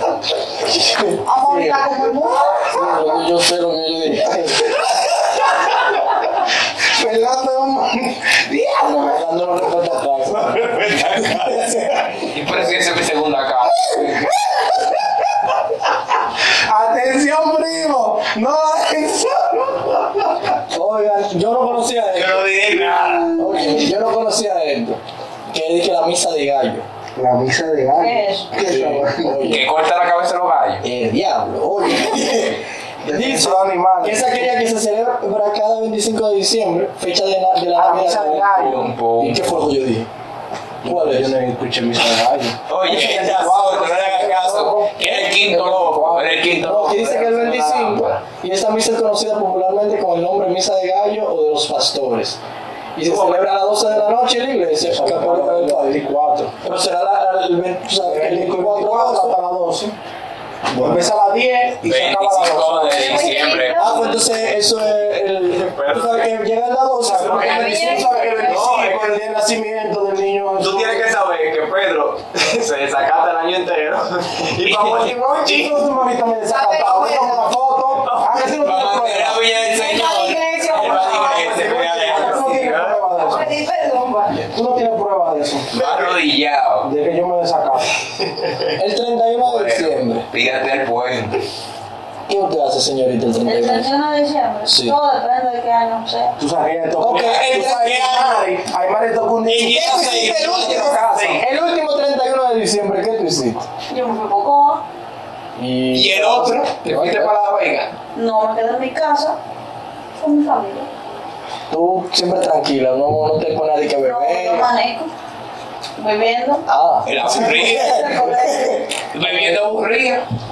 Vamos ahorita como el mundo. Yo, yo sé lo que yo le dije. Fernando es un man- ¡Diablo! Dando los respetos a casa. Y por si esa es mi segunda casa. ¡Atención, primo! ¡No eso! Oigan, yo no conocía Yo esto. no dije nada. Oye, yo no conocía esto. Que dije la misa de gallo. La misa de gallo. ¿Qué es eso? Que corta la cabeza a los gallos. El diablo, oye. Dice Defensor animal. que es aquella que se celebra cada 25 de diciembre, fecha de la, de la La Navidad. Ah, misa de Pum, gallo. ¿Y pum. qué fue lo que yo dije? ¿Cuál Yo es? no escuché misa de gallo. Oye, esta guau, no le hagas caso. Era el quinto loco. Era el quinto No, loco. que dice que el 25, y esta misa es conocida popularmente con el nombre Misa de Gallo o de los Pastores. Y se celebra a las 12 de la noche en la iglesia, acá por acá del país. 24. Pero será la- la- el 20 o sea, el 24 24 hasta las 12. Empieza a las 10 y se acaba a las 12. 25 de diciembre. Ah, pues entonces eso es el. Tú sabes que llega el lado, o sea, Porque el el 25 25 sabe que el 25 No, es es el día de nacimiento del niño. Tú tienes que saber que Pedro se desacata el año entero. Y para motivar un Chicos, tu chico. mamita me desacató. Ah, Voy a tomar una foto. Ah, eso no tiene Vamos a prueba. la Villa del Señor. Él va a la iglesia, voy a Tú no tienes la prueba de eso. Pedí perdón, va. Tú no tienes prueba de eso. iglesia. Va Arrodillado. De que yo me desacato. el 31 de diciembre. Bueno, Pírate el puente. ¿Qué usted hace, señorita, el El 31? 31 de diciembre. Sí. Todo depende de qué año sea. Tú sabes que le tocó. Ok, el Tú sabes que a Mari- a Mari le tocó un día. ¿Y quién se hizo? El último caso. El último 31 de diciembre, ¿qué tú hiciste? Yo me fui a Cocoa, Y el otro, te fuiste para la vega. no me quedé en mi casa con mi familia. Tú siempre tranquila, no, no te pones a que No, yo beber. manejo, bebiendo. Ah, El aburrido. Bebiendo aburrido.